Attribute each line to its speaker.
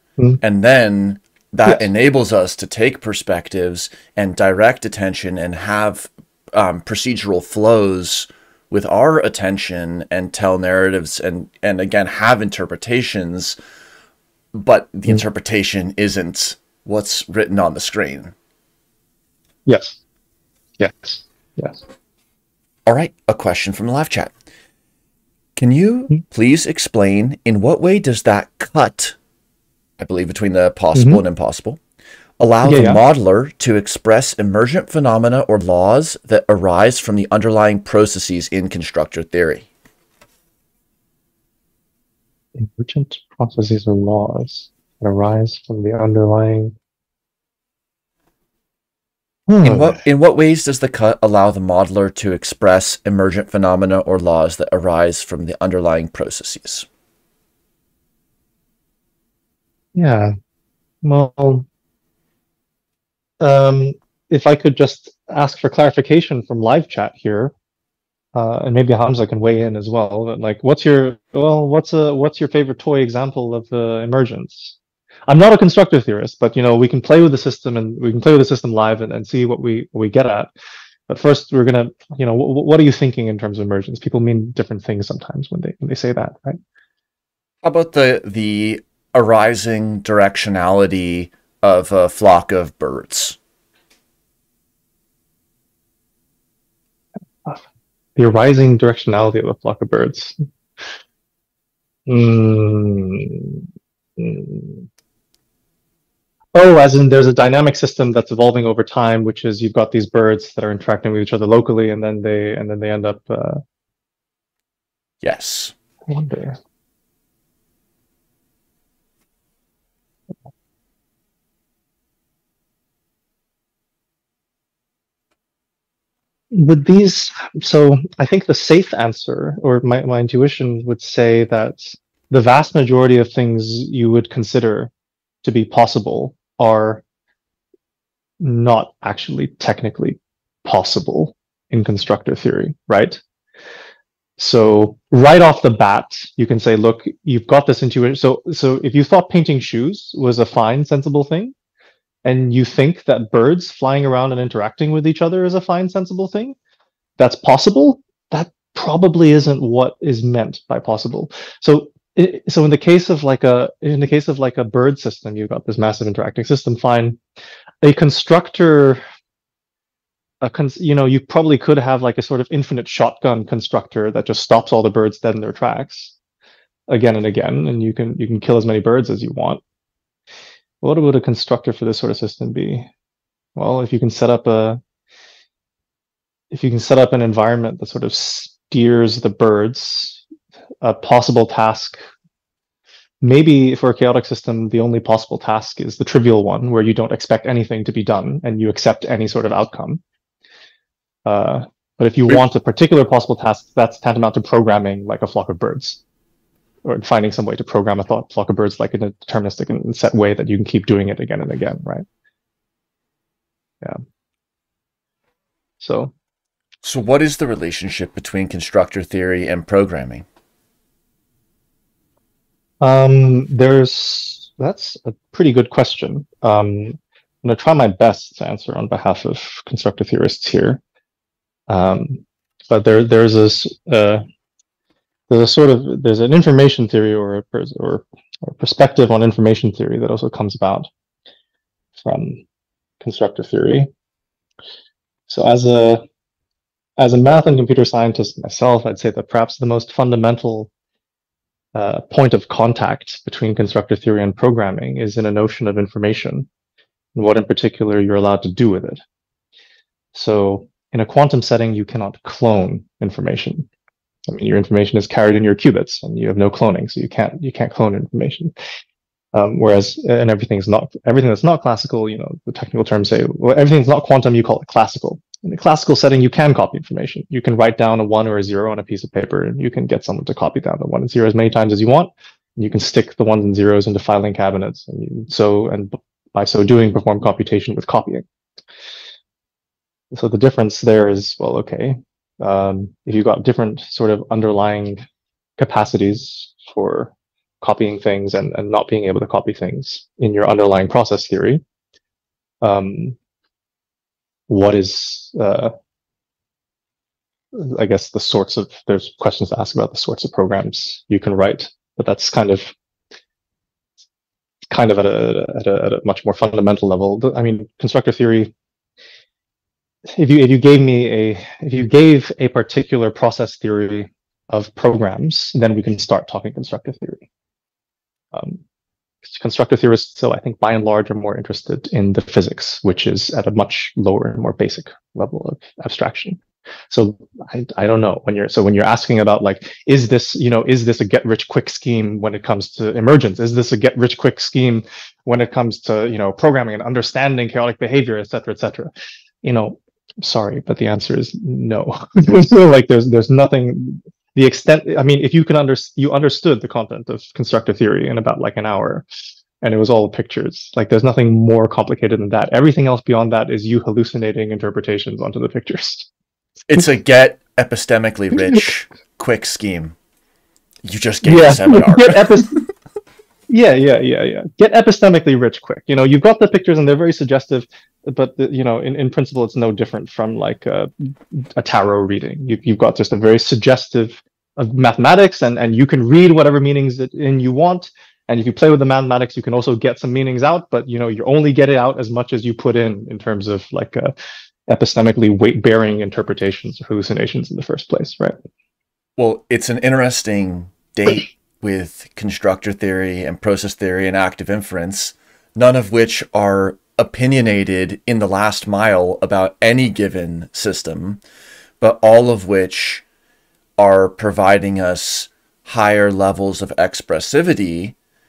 Speaker 1: Mhm.
Speaker 2: And then that
Speaker 1: Yes.
Speaker 2: enables us to take perspectives and direct attention and have um, procedural flows with our attention and tell narratives and and again have interpretations but the mm-hmm. interpretation isn't what's written on the screen
Speaker 1: Yes. Yes. Yes.
Speaker 2: All right, a question from the live chat. Can you mm-hmm. please explain in what way does that cut, I believe, between the possible mm-hmm. and impossible, allow
Speaker 1: Yeah,
Speaker 2: the
Speaker 1: yeah.
Speaker 2: modeler to express emergent phenomena or laws that arise from the underlying processes in constructor theory?
Speaker 1: Emergent processes or laws that arise from the underlying.
Speaker 2: In
Speaker 1: Hmm.
Speaker 2: what in what ways does the cut allow the modeler to express emergent phenomena or laws that arise from the underlying processes?
Speaker 1: Yeah. Well, um, if I could just ask for clarification from live chat here, uh, and maybe Hamza can weigh in as well. Like, what's your well, what's a what's your favorite toy example of uh, emergence? I'm not a constructor theorist, but you know, we can play with the system and we can play with the system live and, and see what we what we get at. But first, we're gonna, you know, what are you thinking in terms of emergence? People mean different things sometimes when they when they say that, right?
Speaker 2: How about the the arising directionality of a flock of birds?
Speaker 1: The arising directionality of a flock of birds. Mm. Mm. Oh, as in there's a dynamic system that's evolving over time, which is you've got these birds that are interacting with each other locally, and then they and then they end up. Uh...
Speaker 2: Yes.
Speaker 1: I wonder. Would these so I think the safe answer or my, my intuition would say that the vast majority of things you would consider to be possible are not actually technically possible in constructor theory, right? So right off the bat, you can say, look, you've got this intuition. So, so if you thought painting shoes was a fine, sensible thing, and you think that birds flying around and interacting with each other is a fine, sensible thing, that's possible. That probably isn't what is meant by possible. So so in the case of like a in the case of like a bird system, you've got this massive interacting system. Fine, a constructor. A cons- you know, you probably could have like a sort of infinite shotgun constructor that just stops all the birds dead in their tracks, again and again, and you can you can kill as many birds as you want. What would a constructor for this sort of system be? Well, if you can set up a if you can set up an environment that sort of steers the birds a possible task maybe for a chaotic system the only possible task is the trivial one where you don't expect anything to be done and you accept any sort of outcome. Uh, but if you want a particular possible task that's tantamount to programming like a flock of birds or finding some way to program a thought flock of birds like in a deterministic and set way that you can keep doing it again and again right yeah so
Speaker 2: so what is the relationship between constructor theory and programming
Speaker 1: um, there's that's a pretty good question. Um, I'm going to try my best to answer on behalf of constructor theorists here. Um, but there there's this uh, there's a sort of there's an information theory or a, or, or perspective on information theory that also comes about from constructor theory. So as a as a math and computer scientist myself, I'd say that perhaps the most fundamental uh, point of contact between constructor theory and programming is in a notion of information and what in particular you're allowed to do with it. So in a quantum setting, you cannot clone information. I mean, your information is carried in your qubits and you have no cloning, so you can't, you can't clone information. Um, whereas, and everything's not, everything that's not classical, you know, the technical terms say, well, everything's not quantum, you call it classical. In a classical setting, you can copy information. You can write down a one or a zero on a piece of paper, and you can get someone to copy down the one and zero as many times as you want. You can stick the ones and zeros into filing cabinets, and you, so and by so doing, perform computation with copying. So the difference there is well, okay, um, if you've got different sort of underlying capacities for copying things and, and not being able to copy things in your underlying process theory, um, what is uh, I guess the sorts of there's questions to ask about the sorts of programs you can write, but that's kind of kind of at a, at a, at a much more fundamental level. I mean, constructor theory. If you if you gave me a if you gave a particular process theory of programs, then we can start talking constructor theory. Um, constructor theorists, so I think by and large, are more interested in the physics, which is at a much lower and more basic level of abstraction. So I, I don't know when you're so when you're asking about like is this you know is this a get rich quick scheme when it comes to emergence is this a get rich quick scheme when it comes to you know programming and understanding chaotic behavior et cetera et cetera you know sorry but the answer is no like there's there's nothing the extent i mean if you can under you understood the content of constructor theory in about like an hour and it was all pictures like there's nothing more complicated than that everything else beyond that is you hallucinating interpretations onto the pictures
Speaker 2: it's a get epistemically rich, quick scheme. You just gave
Speaker 1: yeah.
Speaker 2: a seminar.
Speaker 1: Get epis- yeah, yeah, yeah, yeah. Get epistemically rich quick. You know, you've got the pictures and they're very suggestive, but the, you know, in, in principle, it's no different from like a, a tarot reading. You, you've got just a very suggestive of mathematics, and and you can read whatever meanings that in you want. And if you play with the mathematics, you can also get some meanings out. But you know, you only get it out as much as you put in in terms of like uh, epistemically weight-bearing interpretations or hallucinations in the first place, right?
Speaker 2: Well, it's an interesting date with constructor theory and process theory and active inference, none of which are opinionated in the last mile about any given system, but all of which are providing us higher levels of expressivity